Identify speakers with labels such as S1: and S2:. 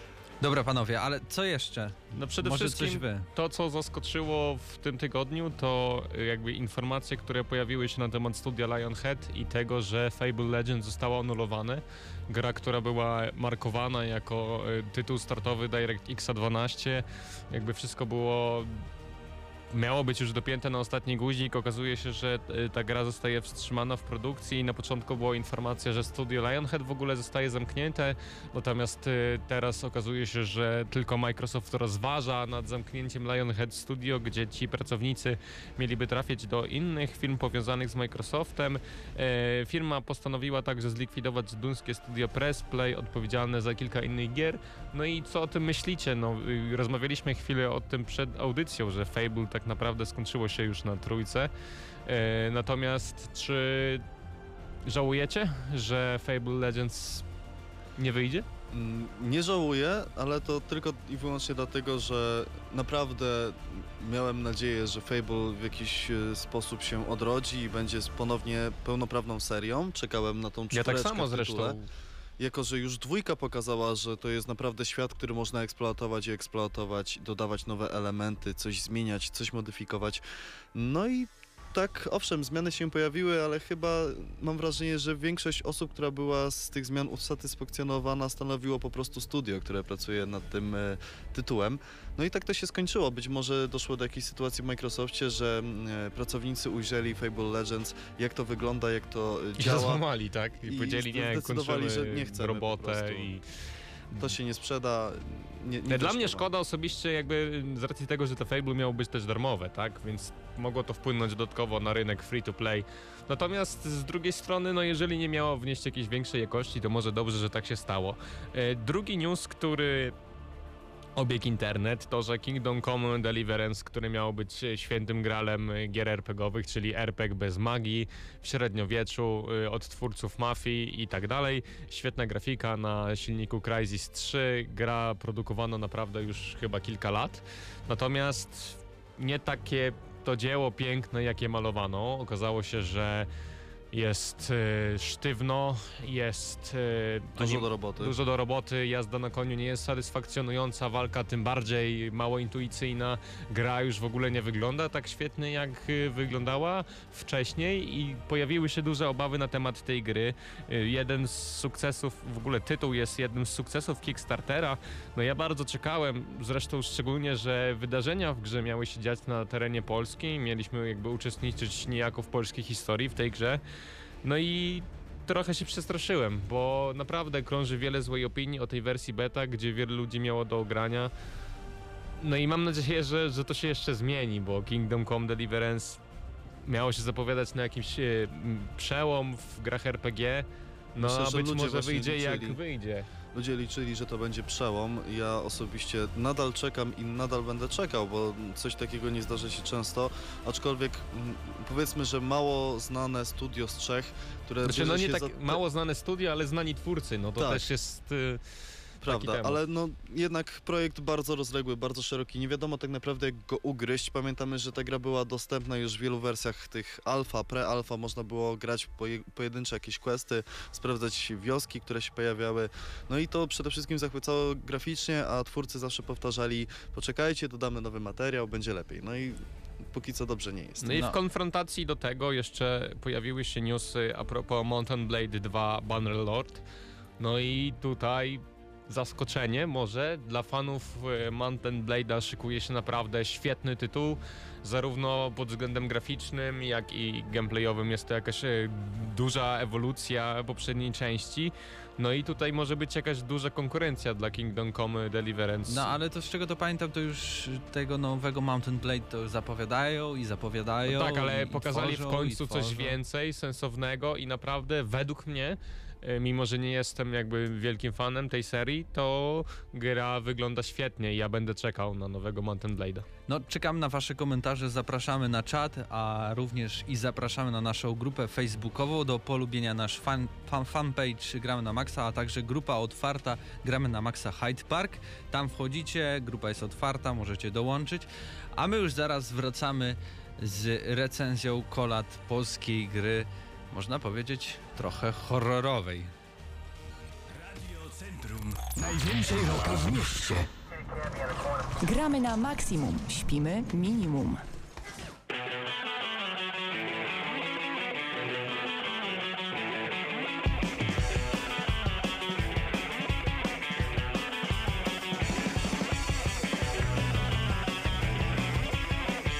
S1: Dobra panowie, ale co jeszcze?
S2: No przede
S1: Może
S2: wszystkim to, co zaskoczyło w tym tygodniu, to jakby informacje, które pojawiły się na temat studia Lionhead i tego, że Fable Legends zostało anulowane. Gra, która była markowana jako y, tytuł startowy DirectX 12. Jakby wszystko było miało być już dopięte na ostatni guzik. Okazuje się, że y, ta gra zostaje wstrzymana w produkcji na początku była informacja, że studio Lionhead w ogóle zostaje zamknięte, natomiast y, teraz okazuje się, że tylko Microsoft rozważa nad zamknięciem Lionhead Studio, gdzie ci pracownicy mieliby trafić do innych firm powiązanych z Microsoftem. E, firma postanowiła także zlikwidować duńskie studio Pressplay, odpowiedzialne za kilka innych gier. No i co o tym myślicie? No, y, rozmawialiśmy chwilę o tym przed audycją, że Fable tak naprawdę skończyło się już na trójce. E, natomiast czy żałujecie, że Fable Legends nie wyjdzie?
S3: Mm, Nie żałuję, ale to tylko i wyłącznie dlatego, że naprawdę miałem nadzieję, że Fable w jakiś e, sposób się odrodzi i będzie ponownie pełnoprawną serią. Czekałem na tą
S2: Ja
S3: czwóreczkę
S2: tak samo zresztą.
S3: Jako, że już dwójka pokazała, że to jest naprawdę świat, który można eksploatować i eksploatować, dodawać nowe elementy, coś zmieniać, coś modyfikować. No i tak, owszem, zmiany się pojawiły, ale chyba mam wrażenie, że większość osób, która była z tych zmian usatysfakcjonowana, stanowiło po prostu studio, które pracuje nad tym e, tytułem. No i tak to się skończyło. Być może doszło do jakiejś sytuacji w Microsoftie, że e, pracownicy ujrzeli Fable Legends, jak to wygląda, jak to e,
S2: I
S3: działa.
S2: złamali, tak? I,
S3: I
S2: powiedzieli, nie,
S3: zdecydowali, że nie chcemy
S2: robotę i...
S3: To się nie sprzeda. Nie, nie
S2: Dla
S3: doszło
S2: mnie szkoda osobiście jakby z racji tego, że te Fable miało być też darmowe, tak? Więc mogło to wpłynąć dodatkowo na rynek free to play. Natomiast z drugiej strony, no jeżeli nie miało wnieść jakiejś większej jakości, to może dobrze, że tak się stało. E, Drugi news, który obiegł internet, to że Kingdom Come Deliverance, który miało być świętym gralem gier RPGowych, czyli RPG bez magii w średniowieczu e, od twórców Mafii i tak dalej. Świetna grafika na silniku Crysis 3, gra produkowana naprawdę już chyba kilka lat. Natomiast nie takie to dzieło piękne, jakie malowano. Okazało się, że jest e, sztywno, jest e,
S3: Dużo do roboty.
S2: Dużo do roboty, jazda na koniu nie jest satysfakcjonująca, walka tym bardziej mało intuicyjna, gra już w ogóle nie wygląda tak świetnie jak y, wyglądała wcześniej i pojawiły się duże obawy na temat tej gry. Y, Jeden z sukcesów, w ogóle tytuł jest jednym z sukcesów Kickstartera. No ja bardzo czekałem, zresztą szczególnie, że wydarzenia w grze miały się dziać na terenie Polski, mieliśmy jakby uczestniczyć niejako w polskiej historii w tej grze. No i trochę się przestraszyłem, bo naprawdę krąży wiele złej opinii o tej wersji beta, gdzie wiele ludzi miało do ogrania. No i mam nadzieję, że, że to się jeszcze zmieni, bo Kingdom Come Deliverance miało się zapowiadać na jakiś e, przełom w grach RPG. No
S3: Myślę,
S2: a być może wyjdzie jak
S3: liczyli.
S2: wyjdzie.
S3: Ludzie liczyli, że to będzie przełom. Ja osobiście nadal czekam i nadal będę czekał, bo coś takiego nie zdarza się często. Aczkolwiek mm, powiedzmy, że mało znane studio z Czech, które
S2: Znaczy, no nie
S3: się
S2: tak
S3: za
S2: mało znane studia, ale znani twórcy, no to
S3: Tak.
S2: też jest... y,
S3: Prawda, ale no jednak projekt bardzo rozległy, bardzo szeroki. Nie wiadomo tak naprawdę jak go ugryźć. Pamiętamy, że ta gra była dostępna już w wielu wersjach tych alfa, pre-alfa. Można było grać poje, pojedyncze jakieś questy, sprawdzać wioski, które się pojawiały. No i to przede wszystkim zachwycało graficznie, a twórcy zawsze powtarzali poczekajcie, dodamy nowy materiał, będzie lepiej. No i póki co dobrze nie jest.
S2: No i
S1: No.
S2: w konfrontacji do tego jeszcze pojawiły się newsy a propos Mountain Blade 2 Bannerlord. No i tutaj zaskoczenie może dla fanów e, Mountain Blade'a szykuje się naprawdę świetny tytuł. Zarówno pod względem graficznym, jak i gameplayowym jest to jakaś e, duża ewolucja poprzedniej części. No i tutaj może być jakaś duża konkurencja dla Kingdom Come Deliverance.
S1: No ale to z czego to pamiętam, to już tego nowego Mountain Blade to zapowiadają i zapowiadają.
S2: No tak, ale pokazali
S1: tworzą,
S2: w końcu coś więcej, sensownego i naprawdę według mnie, mimo że nie jestem jakby wielkim fanem tej serii, to gra wygląda świetnie i ja będę czekał na nowego Mountain Blade'a.
S1: No, czekam na Wasze komentarze, zapraszamy na czat, a również i zapraszamy na naszą grupę facebookową do polubienia nasz fan, fan, fanpage Gramy na Maxa, a także grupa otwarta Gramy na Maxa Hyde Park. Tam wchodzicie, grupa jest otwarta, możecie dołączyć, a my już zaraz wracamy z recenzją kolad polskiej gry, można powiedzieć trochę horrorowej.
S4: Centrum największej roka w mieście.
S5: Gramy na maksimum, śpimy minimum.